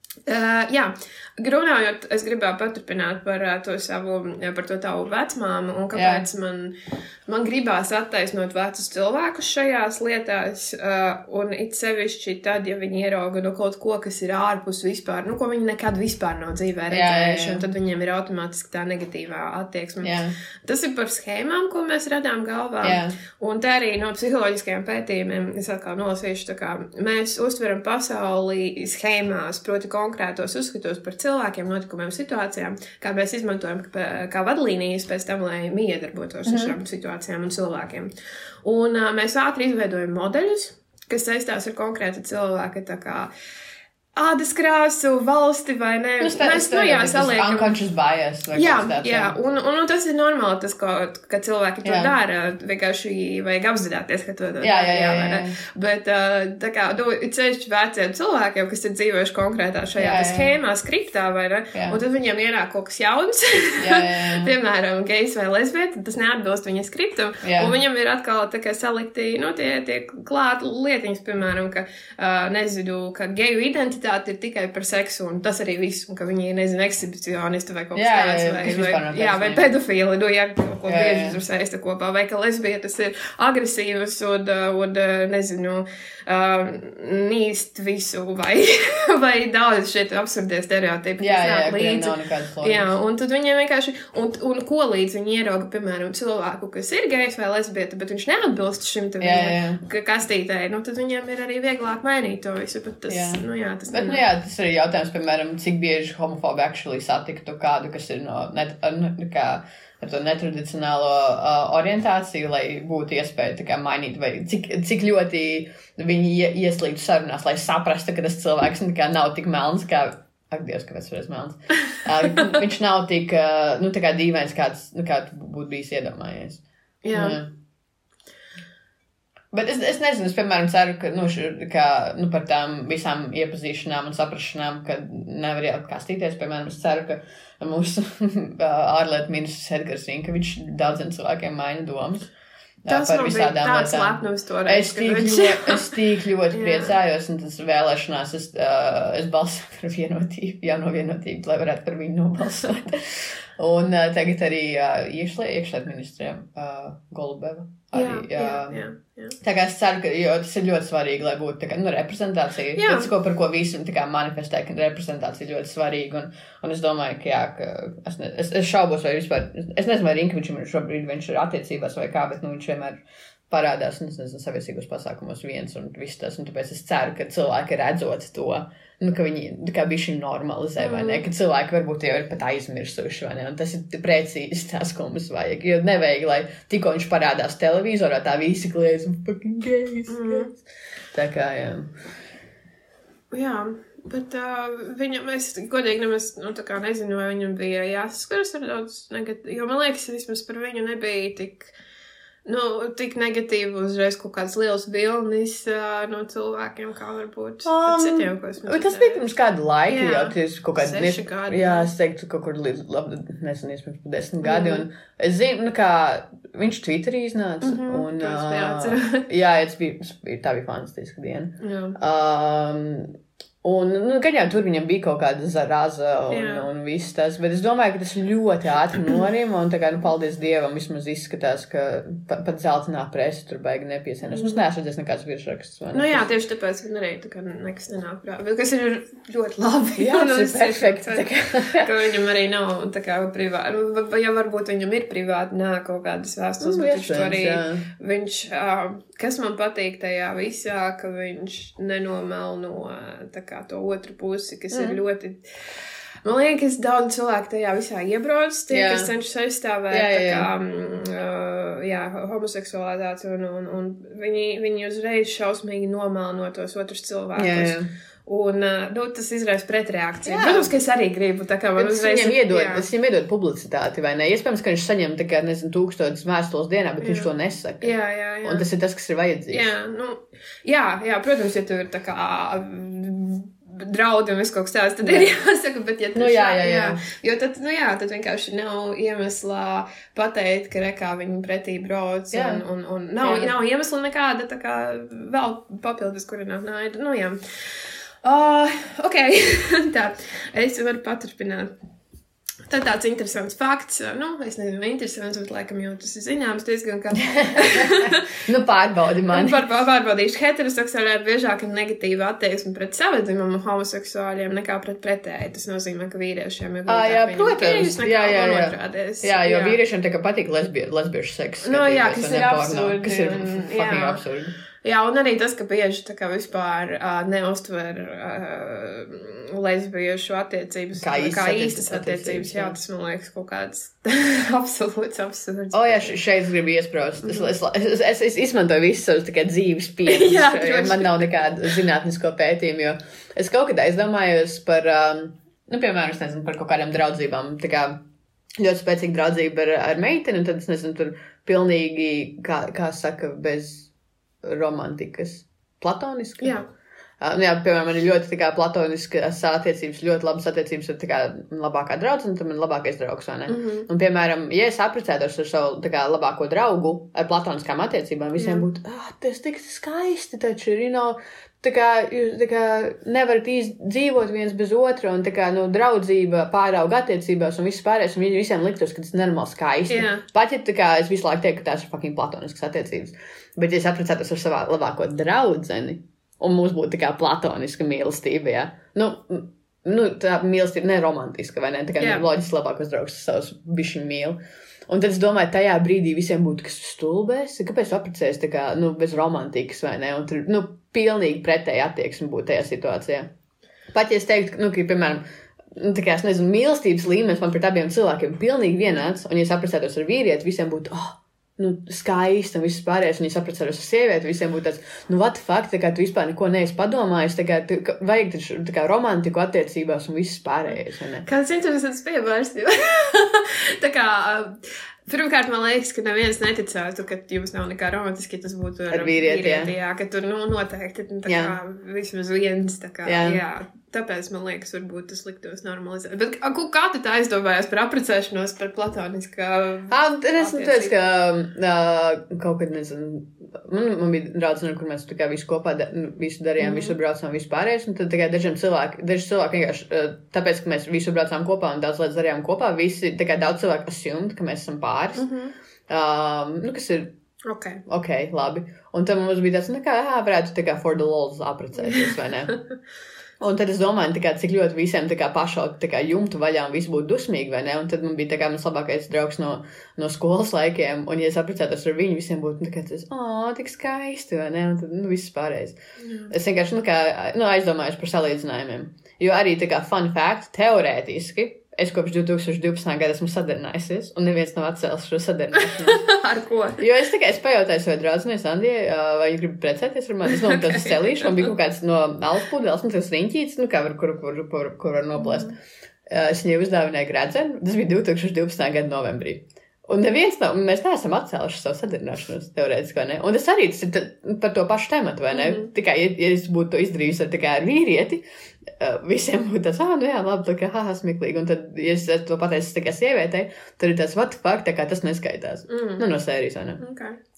uh, jā, runājot, es gribēju paturpināt par uh, to savu, uh, par to tavu vecmāmu un kāpēc man, man gribās attaisnot vecus cilvēkus šajās lietās, uh, un it sevišķi tad, ja viņi ierauga no kaut ko, kas ir ārpus vispār, nu, ko viņi nekad vispār nav dzīvē Jā, jā, redzējuši, jā. un tad viņiem ir automātiski tā negatīvā attieksme. jā. Tas ir par schēmām, ko mēs radām galvā. Jā. Un tā arī no psiholoģiskajiem pētījumiem, es atkal nolasīšu, tā kā mēs uztveram pasauli schēmās, proti konkrētos uzskatos par cilvēkiem, notikumiem, situācijām, kā mēs izmantojam kā, vadlīnijas pēc tam, lai miedarbotos ar šām situācijām un cilvēkiem. Un mēs ātri izveidojam modeļus, kas saistās ar konkrēta cilvēka, ādas krāsu, valsti vai ne. Nu, sta- mēs, nu, jā, saliekam. Unconscious bias. Jā, tāds, jā. Un, un, un tas ir normāli, tas, ko, ka cilvēki to Jā. dara. Vienkārši vajag apzināties, ka to dara. Jā, jā, jā, ne? jā. Bet, tā kā, nu, ceļš veciem cilvēkiem, kas ir dzīvojuši konkrētā šajā Jā, jā, jā. schēmā, skriptā, vai ne? Jā. Un tad viņiem ienāk kaut kas jauns. Jā, jā, jā. Piemēram, gejs vai lesbieta, tas neatbilst viņa skriptam. Jā. Un viņam ir atkal tā kā salikti, nu, tie, tie klāt lietiņas, piemēram, ka, uh, nezinu, ka geju identitāte ir tikai par seksu, un tas arī viss, un ka viņi ir, nezinu, ekshibicionisti vai kaut kas Jā, jā, tāds, jā, vai, vai, jā, vai pedofili, nu, ja kaut ko Jā, bieži jā. tur saista kopā, vai ka lesbietas ir agresīvas un, uh, un uh, nezinu, uh, nīst visu, vai, vai daudz šeit absurdie stereotipi, Jā, jā, līdzi. Jā, un tad viņiem vienkārši, un, un ko līdz viņi ierauga, piemēram, cilvēku, kas ir gejs vai lesbieta, bet viņš neatbilst šim te Jā, jā. kastītē, nu tad viņiem ir arī vieglāk mainīt to visu, bet tas, Jā. nu jā, tas Bet, nu, jā, tas ir jautājums, piemēram, cik bieži homofobi actually satiktu kādu, kas ir no net, ar, nu, kā, ar to netradicionālo uh, orientāciju, lai būtu iespēja kā mainīt, vai cik, cik ļoti viņi ie, ieslīgtu sarunās, lai saprastu, ka tas cilvēks nu, kā nav tik melns, kā, ak, Dievs, kāpēc reiz melns. Uh, viņš nav tik, uh, nu, tā kā dīvains, kāds, nu, kā tu būtu bijis iedomājies. Jā. Jā. Bet es, es nezinu, es, piemēram, ceru, ka, nu, š, ka nu, par tām visām iepazīšanām un saprašanām, ka nevar jau kastīties. Piemēram, es ceru, ka mūsu ārlietu ministrs Edgars Rinkevičs daudziem cilvēkiem maina domas. Tas par visādām lietām. Es tik, ļoti, es tik ļoti priecājos, un tas vēlēšanās es, uh, es balsoju par vienotību, jauno vienotību, lai varētu par viņu nobalsot. Un uh, tagad arī uh, iekšlietu ministriem uh, Golubeva. Jā, Arī, jā, jā, jā. Tā kā es ceru, ka tas ir ļoti svarīgi, lai būtu kā, nu, reprezentācija. Jā. Tas, ko, par ko visi tā kā manifestē, ka reprezentācija ir ļoti svarīga. Un, un es domāju, ka, jā, ka es, ne, es, es šaubos, vai vispār, es nezinu, vai Rinkevičam ir šobrīd viņš ir attiecībās vai kā, bet nu, viņš vienmēr parādās, un es nezinu, saviesīgos pasākumos viens un viss tas. Un tāpēc es ceru, ka cilvēki redzot to, nu, ka viņi kā bišķi normalizē, vai ne, ka cilvēki varbūt jau ir pat aizmirsuši, vai ne, un tas ir precīzi tas, ko mums vajag. Jo nevajag, lai tikko viņš parādās televizorā, tā visi kliedz un fucking. Mhm. gays. Tā kā, jā. Jā, bet uh, viņam, es godīgi nemaz, nu, nezinu, vai viņam bija jāsaskaras ar daudz negatīvu, jo man liekas, vismaz par viņu nebija tik, nu, tik negatīvi uzreiz kaut kāds liels vilnis uh, no cilvēkiem, kā varbūt Um, citiem, ko es Bet Tas bija pirms kāda laika, Jā. jau tas kaut kāds Seši gadi. Jā, es teiktu, kaut kur līdz, labi, nezinu, iespējams, pat desmit gadi. Mhm. Un es zinu, nu, kā viņš Twitterī iznāca. Un, es ā, biju atceros. jā, tas bija, tā bija fantastiska diena. Jā. Um, un, nu, gan jau tur viņam bija kaut kāda zaraza un, Jā. un viss tas, bet es domāju, ka tas ļoti ātri norima, un tā kā, nu, paldies Dievam, vismaz izskatās, ka pa, pat zeltainā presa tur baigi nepiesienas. Es neesmu redzējis nekāds virsrakstus. Nu jā, tieši tāpēc man arī tā kā nekas nenāk prātā, bet kas ir ļoti labi. Jā, Un tas ir perfekti. kā- ka viņam arī nav tā kā privāti, nu, va- vai ja varbūt viņam ir privāti, nāk kaut kādas vēstules, Nu, bet viņš to arī, jā. viņš, ā, kas man patīk tajā visā, ka viņš nenomelno tā kā to otru pusi, kas mm. ir ļoti. Man liekas, daudz cilvēku tajā visā iebrauc, tie, Jā. kas cenšas aizstāvēt Jā, jā, tā jā. kā, ā, jā, homoseksualitāti, un, un, un viņi, viņi uzreiz šausmīgi nomelno tos otrus cilvēkus. Jā, jā. Un uh, nu, tas izraisa pretreakciju. Jā. Protams, ka es arī gribu. Tā kā man uzreiz viņam iedod, es viņam iedod publicitāti, vai ne? Iespējams, ka viņš saņem tikai, nezinu, tūkstotis vēstules dienā, bet viņš Jā. to nesaka. Jā, jā, jā. Un tas ir tas, kas ir vajadzīgs. Jā, nu, jā, jā, protams, ja tur ir tā kā draudi un viss kaut kas tāds, tad ir jāsaka, bet ja tu Nu, jā, šā- jā, jā. Jo tad, nu jā, tad vienkārši nav iemesla pateikt, ka rekā viņi pretī brauc Jā. un, un, un nav, Jā. nav iemesla nekāda, tā kā vēl papildus, kuri nav naida. Nu jā. Uh, ok, tā, es varu paturpināt. Tad tāds interesants fakts, nu, es nezinu, interesants, bet laikam jau tas ir zināms diezgan, ka Nu, pārbaudi man. Par pārbaudīšu heteroseksuāliem biežāk ir negatīva attieksme pret savu homoseksuāļiem nekā pret pretēji. Tas nozīmē, ka vīriešiem ir Ā, jā, protams. Jā, jā, jā. otrādies. Jā, jo vīriešiem tā kā patīk lesbie, lesbiešu seks. Nu, jā, kas ir absurdi Kas ir un- fucking jā. absurdi. Jā, un arī tas, ka bieži tā kā vispār uh, neuztver uh, lesbiešu attiecības Kā kā īstas attiecības. Jā, jā. tas man liekas kaut kāds absolūts absurds. O, jā, še- šeit es gribu iesprāst. Es, es, es, es, es izmantoju visu savus kā dzīves pieredzi. Jā, droši. man nav nekāda zinātnisko pētījuma, jo es kaut kad aizdomājos par, um, nu, piemēram, es nezinu, par kaut kādām draudzībām. Tā kā ļoti spēcīga draudzība ar, ar meiteni, un tad es nezinu, tur pilnīgi, kā, kā saka, bez romantikas. Platoniski? Jā. Nu jā, piemēram, man ir ļoti kā, platoniskas attiecības, ļoti labas attiecības ar kā, labākā draudzene, un tad man ir labākais draugs. Mm -hmm. Un, piemēram, ja es apprecētos ar savu kā, labāko draugu, ar platoniskām attiecībām, visiem Jā. būtu, ah, tas tik skaisti taču ir, you know, tā kā jūs tā kā, nevarat dzīvot viens bez otra, un tā kā, nu, draudzība pārauga attiecībās, un viss pārējais, un viņi visiem liktos, ka tas ir normāli skaisti. Jā. Pat ja tā kā es visu laiku teiktu, ka tās ir fucking platoniskas attiecības, bet ja es apprecētos ar savu labāko draudzeni, un mums būtu tā kā platoniska mīlestība, jā, nu, nu, tā mīlestība ne romantiska, vai ne? Tā kā nu, loģiski labākos draugus savus bišķiņu mīl. Un tad es domāju, tajā brīdī visiem būtu, kas stulbēs, kāpēc tu apprecējies tā kā, nu, bez romantikas, vai ne? Un tur, nu, pilnīgi pretēji attieksme būtu tajā situācijā. Pat ja es teiktu, nu, ka, piemēram, nu, tā kā es nezinu, mīlestības līmenis man pret abiem cilvēkiem ir pilnīgi vienāds, un ja es apprecētos ar vīrieti, visiem būtu, oh, nu, skaisti un viss pārējais, un ja es apprecētos ar sievieti, visiem būtu tāds, nu, what fuck, tā kā tu vispār neko neesi padomājis, tā kā, tu, ka, vajag taču, tā kā romantiku attiecībās un viss pārējais? Kāds interesants piemērs. tā kā Pirmkārt, man liekas, ka neviens neticētu, ka jums nav nekā romantiski, ja tas būtu Ar vīrieti, jā. vīrieti, jā. Ka tur nu, noteikti nu, tā Jā. kā vismaz viens. Tā kā, jā. Jā. jā. Tāpēc man liekas, varbūt tas liktos normalizēt. Bet ku- kā tu tā aizdomājies par apprecēšanos, par platoniskā? Ah, es teicu, ka uh, kaut kad, nezinu, man, man bija draudzene, kur mēs tā kā visu kopā da, nu, visu darījām, mm -hmm. visur braucām, vispārējais. Un tad kā dažiem cilvēkiem, daži cilvēki vienkārši, uh, tāpēc, ka mēs visur braucām kopā un daudz lietas darījām kopā, visi, tā kā daudz cilvēku assumed, ka mēs esam pāris. Mm Mhm. -hmm. um, nu, kas ir Ok. ok, labi. Un tad mums bija tāds, nu, kā, jā, varētu tā kā for the lols apprecēties, vai ne? Un tad es domāju, kā, cik ļoti visiem pašaut jumtu vaļā un viss būtu dusmīgi, vai ne? Un tad man bija kā mans labākais draugs no, no skolas laikiem, un ja es apprecētos ar viņu, visiem būtu tā tas, o, tik skaisti, vai ne? Un tad, nu, viss pārējais. Es vienkārši, nu, kā, nu, aizdomājos par salīdzinājumiem. Jo arī tā kā fun fact, teorētiski, es kopš 2012. gada esmu sadarinājusies, un neviens nav atcēlis šo sadarināšanos. Ar ko? Jo es tikai es pajautāju savai draudzenei, Sandijai, ā, vai viņa grib precēties ar mani. Es domāju, tas ir celīšs, man bija kaut kāds no alus pudeles, nu, tas riņķīts, nu, kā var, kur, kur, kur, kur var noplēst. Ā, Es viņai uzdāvināju gradzenu, tas bija 2012. gada novembrī. Un neviens nav, mēs neesam atcēluši savu sadarbināšanos, teorētiski, vai ne? Un tas arī tas ir ta- par to pašu tematu, vai ne? Mm -hmm. Tikai, ja, ja es būtu to izdarījusi ar, tā kā ar vīrieti, ā, visiem būtu tas, ah, nu jā, labi, tā kā, haha, smieklīgi. Un tad, ja es to pateicu tā kā sievietei, tad ir tas, what the fuck, tā kā tas neskaitās. Mm. Nu, no sērijas, vai ne? Okay.